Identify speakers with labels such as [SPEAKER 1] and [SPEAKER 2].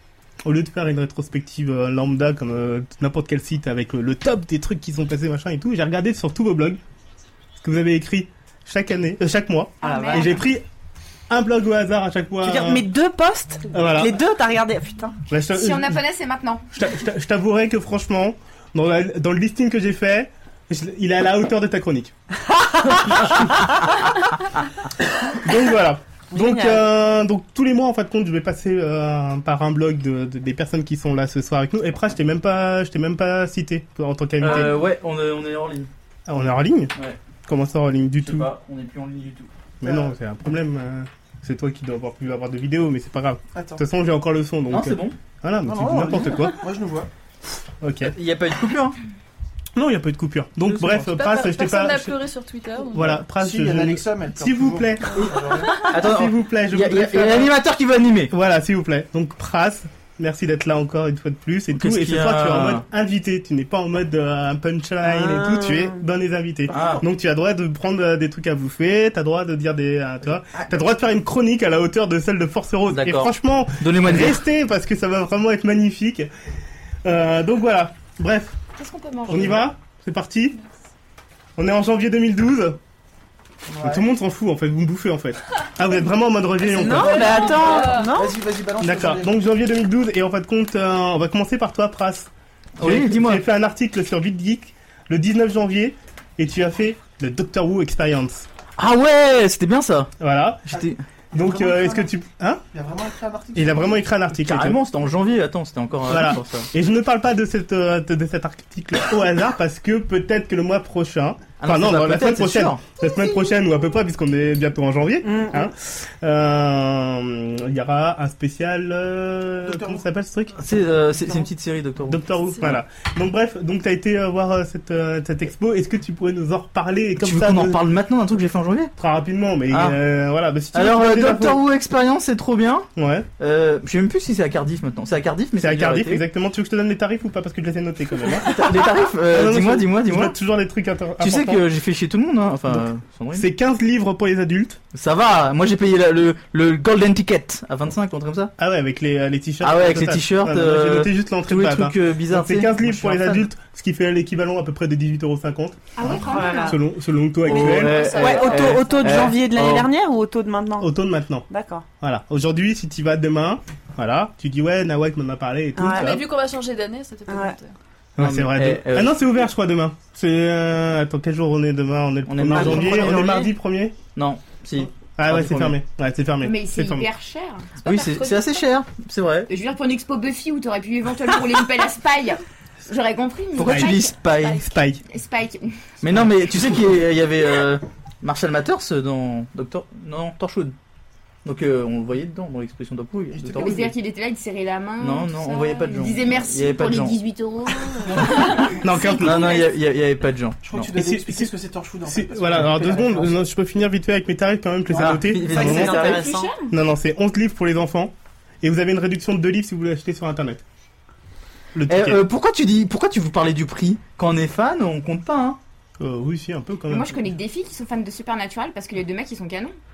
[SPEAKER 1] au lieu de faire une rétrospective euh, lambda comme euh, n'importe quel site avec euh, le top des trucs qui sont placés machin et tout, j'ai regardé sur tous vos blogs ce que vous avez écrit chaque année, euh, chaque mois,
[SPEAKER 2] Ah,
[SPEAKER 1] et
[SPEAKER 3] bah,
[SPEAKER 2] merde.
[SPEAKER 1] j'ai pris un blog au hasard à chaque
[SPEAKER 4] Je
[SPEAKER 1] fois.
[SPEAKER 4] veux
[SPEAKER 3] Euh,
[SPEAKER 4] dire,
[SPEAKER 1] un-
[SPEAKER 4] mes deux postes,
[SPEAKER 1] Ah, voilà.
[SPEAKER 4] les deux, t'as regardé. Putain.
[SPEAKER 1] Bah, je t'a-
[SPEAKER 2] Si on
[SPEAKER 1] je-
[SPEAKER 2] n'a pas là, c'est maintenant.
[SPEAKER 1] je t'a- je t'a- je t'avouerai que franchement, dans, la- dans le listing que j'ai fait, je- il est à la hauteur de ta chronique. donc voilà. Donc,
[SPEAKER 4] Génial.
[SPEAKER 1] euh, donc tous les mois en fin de compte, je vais passer euh, par un blog de, de- des personnes qui sont là ce soir avec nous. Et Pra, je t'ai même pas, je t'ai même pas cité en tant qu'invité.
[SPEAKER 3] Euh, ouais, on est, on est en ligne.
[SPEAKER 1] Ah, on est en ligne
[SPEAKER 3] Ouais.
[SPEAKER 1] Comment ça en ligne du
[SPEAKER 3] Je sais
[SPEAKER 1] tout
[SPEAKER 3] pas, on est plus en ligne du tout.
[SPEAKER 1] Mais non, c'est un problème. euh, C'est toi qui dois avoir pu avoir de vidéo, mais c'est pas grave.
[SPEAKER 5] Attends.
[SPEAKER 1] De toute façon, j'ai encore le son, donc
[SPEAKER 3] non, c'est
[SPEAKER 1] euh,
[SPEAKER 3] bon.
[SPEAKER 1] voilà, mais
[SPEAKER 5] Non,
[SPEAKER 1] tu
[SPEAKER 5] non,
[SPEAKER 1] dis
[SPEAKER 5] on est
[SPEAKER 1] n'importe quoi.
[SPEAKER 5] Moi je le vois.
[SPEAKER 1] Ok.
[SPEAKER 3] Il n'y a pas eu de coupure. hein.
[SPEAKER 1] Non, il y a pas eu de coupure. Donc
[SPEAKER 3] Je sais
[SPEAKER 1] bref,
[SPEAKER 3] pas.
[SPEAKER 1] Pras, je t'ai
[SPEAKER 6] Personne
[SPEAKER 1] pas.
[SPEAKER 6] n'a
[SPEAKER 1] je-
[SPEAKER 6] pleuré sur Twitter. donc-
[SPEAKER 1] Voilà, Pras, Ah,
[SPEAKER 5] si,
[SPEAKER 1] je-
[SPEAKER 5] il y en a
[SPEAKER 1] je-
[SPEAKER 5] Alexa, mais elle pleure
[SPEAKER 1] S'il vous
[SPEAKER 5] toujours.
[SPEAKER 1] plaît,
[SPEAKER 5] Alors,
[SPEAKER 3] Ah, Attends,
[SPEAKER 1] s'il vous plaît, je
[SPEAKER 3] il y a, il y
[SPEAKER 1] voudrais
[SPEAKER 3] a- il y a
[SPEAKER 1] faire.
[SPEAKER 3] l'animateur qui veut animer.
[SPEAKER 1] Voilà, s'il vous plaît. Donc Pras, Merci d'être là encore une fois de plus et tout.
[SPEAKER 3] Qu'est-ce
[SPEAKER 1] Et ce
[SPEAKER 3] qu'il y a
[SPEAKER 1] soir, tu es en mode invité. Tu n'es pas en mode euh, un punchline
[SPEAKER 4] Ah.
[SPEAKER 1] et tout. Tu es dans les invités.
[SPEAKER 3] Ah.
[SPEAKER 1] Donc, tu as droit de prendre euh, des trucs à bouffer. T'as droit de dire des, euh, tu vois, t'as droit de faire une chronique à la hauteur de celle de Force Rose. Et
[SPEAKER 3] Ah. D'accord.
[SPEAKER 1] franchement,
[SPEAKER 3] Donnez-moi une verre.
[SPEAKER 1] restez parce que ça va vraiment être magnifique. Euh, donc voilà. Bref,
[SPEAKER 6] Qu'est-ce qu'on peut manger
[SPEAKER 1] on y va. C'est parti. On est en janvier 2012.
[SPEAKER 5] Ouais.
[SPEAKER 1] Tout le monde s'en fout en fait. Vous me bouffez en fait. Ah, vous êtes vraiment en mode réveillon. quoi.
[SPEAKER 4] Non, mais attends, non
[SPEAKER 5] Vas-y, vas-y, balance.
[SPEAKER 1] D'accord.
[SPEAKER 5] vas-y.
[SPEAKER 1] Donc janvier 2012 et en fin de compte, euh, on va commencer par toi, Pras.
[SPEAKER 3] Oui,
[SPEAKER 1] J'ai-
[SPEAKER 3] dis-moi.
[SPEAKER 1] J'ai fait un article sur VidGeek le 19 janvier et tu as fait le Doctor Who Experience.
[SPEAKER 3] Ah ouais, c'était bien ça.
[SPEAKER 1] Voilà.
[SPEAKER 3] J'étais
[SPEAKER 1] Donc
[SPEAKER 5] vraiment
[SPEAKER 1] euh,
[SPEAKER 5] fait
[SPEAKER 1] est-ce que
[SPEAKER 5] un
[SPEAKER 1] tu hein
[SPEAKER 5] Il y a vraiment écrit un article.
[SPEAKER 1] Il a vraiment écrit un article.
[SPEAKER 3] carrément, c'était en janvier. Attends, c'était encore euh,
[SPEAKER 1] Voilà.
[SPEAKER 3] sur ça.
[SPEAKER 1] Et je ne parle pas de cette euh, de de cet article au hasard parce que peut-être que le mois prochain,
[SPEAKER 3] Ah
[SPEAKER 1] enfin non,
[SPEAKER 3] c'est pas
[SPEAKER 1] dans la
[SPEAKER 3] peut-être,
[SPEAKER 1] semaine
[SPEAKER 3] c'est
[SPEAKER 1] prochaine,
[SPEAKER 3] sûr.
[SPEAKER 1] la semaine prochaine ou à peu près puisqu'on est bientôt en janvier,
[SPEAKER 4] Mm.
[SPEAKER 1] hein, euh, il y aura un spécial. euh,
[SPEAKER 5] Doctor
[SPEAKER 1] comment
[SPEAKER 5] Who.
[SPEAKER 1] ça s'appelle ce truc
[SPEAKER 3] C'est euh, c'est- c'est une petite série, Doctor Who.
[SPEAKER 1] Docteur Who,
[SPEAKER 6] C'est
[SPEAKER 1] voilà. Donc bref, donc t'as été euh, voir euh, cette, euh, cette expo. Est-ce que tu pourrais nous en reparler et comme
[SPEAKER 3] tu veux
[SPEAKER 1] ça euh,
[SPEAKER 3] qu'on en
[SPEAKER 1] nous-
[SPEAKER 3] parle maintenant d'un truc que j'ai fait en janvier
[SPEAKER 1] très rapidement, mais
[SPEAKER 3] Ah.
[SPEAKER 1] euh, voilà. Bah, si tu veux,
[SPEAKER 3] Alors,
[SPEAKER 1] tu
[SPEAKER 3] euh,
[SPEAKER 1] donnes des
[SPEAKER 3] Doctor
[SPEAKER 1] infos.
[SPEAKER 3] Who Experience, c'est trop bien.
[SPEAKER 1] Ouais,
[SPEAKER 3] Euh, je sais même plus si c'est à Cardiff maintenant. C'est à Cardiff, mais
[SPEAKER 1] c'est à
[SPEAKER 3] déjà
[SPEAKER 1] Cardiff,
[SPEAKER 3] arrêté.
[SPEAKER 1] exactement. Tu veux que je te donne les tarifs ou pas Parce que je les ai notés quand même. hein.
[SPEAKER 3] Les tarifs, euh,
[SPEAKER 1] Ah, non, non,
[SPEAKER 3] dis-moi,
[SPEAKER 1] c'est-
[SPEAKER 3] dis-moi,
[SPEAKER 1] Je
[SPEAKER 3] dis-moi.
[SPEAKER 1] note toujours les trucs inter-
[SPEAKER 3] Tu sais
[SPEAKER 1] importants.
[SPEAKER 3] que j'ai fait chier tout le monde, hein. enfin,
[SPEAKER 1] Donc,
[SPEAKER 3] euh, Sandrine.
[SPEAKER 1] c'est 15 livres pour les adultes.
[SPEAKER 3] Ça va, moi j'ai payé la- le, le Golden Ticket à 25, un truc comme ça.
[SPEAKER 1] Ah ouais, avec les, euh, les t-shirts.
[SPEAKER 3] Ah ouais,
[SPEAKER 1] au
[SPEAKER 3] avec les
[SPEAKER 1] total.
[SPEAKER 3] t-shirts,
[SPEAKER 1] Ouais, bah, J'ai
[SPEAKER 3] euh,
[SPEAKER 1] noté juste l'entrée
[SPEAKER 3] Tous
[SPEAKER 1] de
[SPEAKER 3] les
[SPEAKER 1] base. hein.
[SPEAKER 3] trucs euh, bizarres.
[SPEAKER 1] Donc, C'est
[SPEAKER 3] tu sais.
[SPEAKER 1] 15
[SPEAKER 3] Moi, je
[SPEAKER 1] livres
[SPEAKER 3] suis
[SPEAKER 1] pour
[SPEAKER 3] un
[SPEAKER 1] les
[SPEAKER 3] fan.
[SPEAKER 1] adultes, ce qui fait l'équivalent à peu près de 18,50€
[SPEAKER 2] Ah ouais, quand même.
[SPEAKER 4] Voilà.
[SPEAKER 1] selon, selon le taux
[SPEAKER 3] Oh,
[SPEAKER 1] actuel.
[SPEAKER 3] ouais,
[SPEAKER 6] ça-
[SPEAKER 4] Ouais,
[SPEAKER 3] euh,
[SPEAKER 4] au taux,
[SPEAKER 3] euh,
[SPEAKER 4] au taux de
[SPEAKER 3] euh,
[SPEAKER 4] janvier de l'année
[SPEAKER 3] oh.
[SPEAKER 4] dernière ou au taux de maintenant
[SPEAKER 1] Au taux de maintenant.
[SPEAKER 4] D'accord.
[SPEAKER 1] Voilà. Aujourd'hui, si tu vas demain, voilà, tu dis ouais, Nawak m'en a parlé et tout.
[SPEAKER 4] Ouais.
[SPEAKER 1] tu vois.
[SPEAKER 6] Ah, Mais vu qu'on va changer d'année, c'était pas
[SPEAKER 4] Ouais.
[SPEAKER 6] compté.
[SPEAKER 1] Ouais, c'est vrai.
[SPEAKER 3] Eh, euh,
[SPEAKER 1] Ah non, c'est ouvert, je crois, demain. C'est. Euh... Attends, quel jour on est demain On est le
[SPEAKER 3] On est
[SPEAKER 1] 1er
[SPEAKER 3] mardi,
[SPEAKER 1] janvier.
[SPEAKER 3] premier
[SPEAKER 1] On est
[SPEAKER 3] janvier.
[SPEAKER 1] mardi 1er
[SPEAKER 3] Non, si.
[SPEAKER 1] Ah ouais,
[SPEAKER 3] Mardi
[SPEAKER 1] c'est fermé.
[SPEAKER 3] premier.
[SPEAKER 1] Ouais, c'est fermé.
[SPEAKER 2] Mais c'est
[SPEAKER 1] c'est fermé.
[SPEAKER 2] hyper cher.
[SPEAKER 6] pas
[SPEAKER 3] Oui, c'est
[SPEAKER 6] mercredi
[SPEAKER 3] c'est assez cher, c'est vrai.
[SPEAKER 2] Je veux dire, pour une expo Buffy où t'aurais pu éventuellement rouler une pelle à Spy, j'aurais compris. mais
[SPEAKER 3] Pourquoi tu
[SPEAKER 2] Spike-
[SPEAKER 3] dis Spy
[SPEAKER 1] Spy.
[SPEAKER 2] Spike.
[SPEAKER 3] Mais non, mais tu sais qu'il y a- il y avait euh, Marshall Mathers dans Doctor. Non, Torchwood. Donc euh, on le voyait dedans dans l'expression Doctor Who.
[SPEAKER 5] Il était
[SPEAKER 3] Doctor
[SPEAKER 2] Mais
[SPEAKER 3] Who.
[SPEAKER 2] C'est-à-dire qu'il était là, il te serrait la main.
[SPEAKER 3] Non,
[SPEAKER 2] tout
[SPEAKER 3] non,
[SPEAKER 2] ça.
[SPEAKER 3] on voyait pas de gens.
[SPEAKER 2] Il disait
[SPEAKER 3] Il y avait
[SPEAKER 2] merci
[SPEAKER 3] pas de
[SPEAKER 2] pour les
[SPEAKER 3] gens.
[SPEAKER 2] 18 euros.
[SPEAKER 1] Non, quand
[SPEAKER 3] Non, non, il y a- il y a- il y avait pas de gens.
[SPEAKER 5] Je crois
[SPEAKER 3] Non.
[SPEAKER 5] que tu devais
[SPEAKER 1] si-
[SPEAKER 5] expliquer
[SPEAKER 1] si-
[SPEAKER 5] ce que c'est Torchwood. en fait,
[SPEAKER 1] si-
[SPEAKER 5] parce que
[SPEAKER 1] voilà,
[SPEAKER 5] j'ai
[SPEAKER 1] alors
[SPEAKER 5] fait
[SPEAKER 1] deux
[SPEAKER 5] la
[SPEAKER 1] secondes, euh,
[SPEAKER 5] référence.
[SPEAKER 1] non, je peux finir vite fait avec mes tarifs quand même, que les ai
[SPEAKER 3] Ah,
[SPEAKER 1] notés.
[SPEAKER 3] fi- fi-
[SPEAKER 1] C'est
[SPEAKER 3] fi-
[SPEAKER 1] vraiment-
[SPEAKER 3] fi-
[SPEAKER 4] intéressant.
[SPEAKER 1] Non, non, c'est 11 livres pour les enfants. Et vous avez une réduction de 2 livres si vous l'achetez sur internet. Le
[SPEAKER 3] Eh,
[SPEAKER 1] ticket.
[SPEAKER 3] euh, pourquoi tu dis, pourquoi tu vous parlez du prix Quand on est fan, on compte pas. Hein.
[SPEAKER 1] Euh, oui, si, un peu quand
[SPEAKER 2] Mais
[SPEAKER 1] même.
[SPEAKER 2] Moi, je connais que des filles qui sont fans de Supernatural parce que les deux mecs, ils sont canons.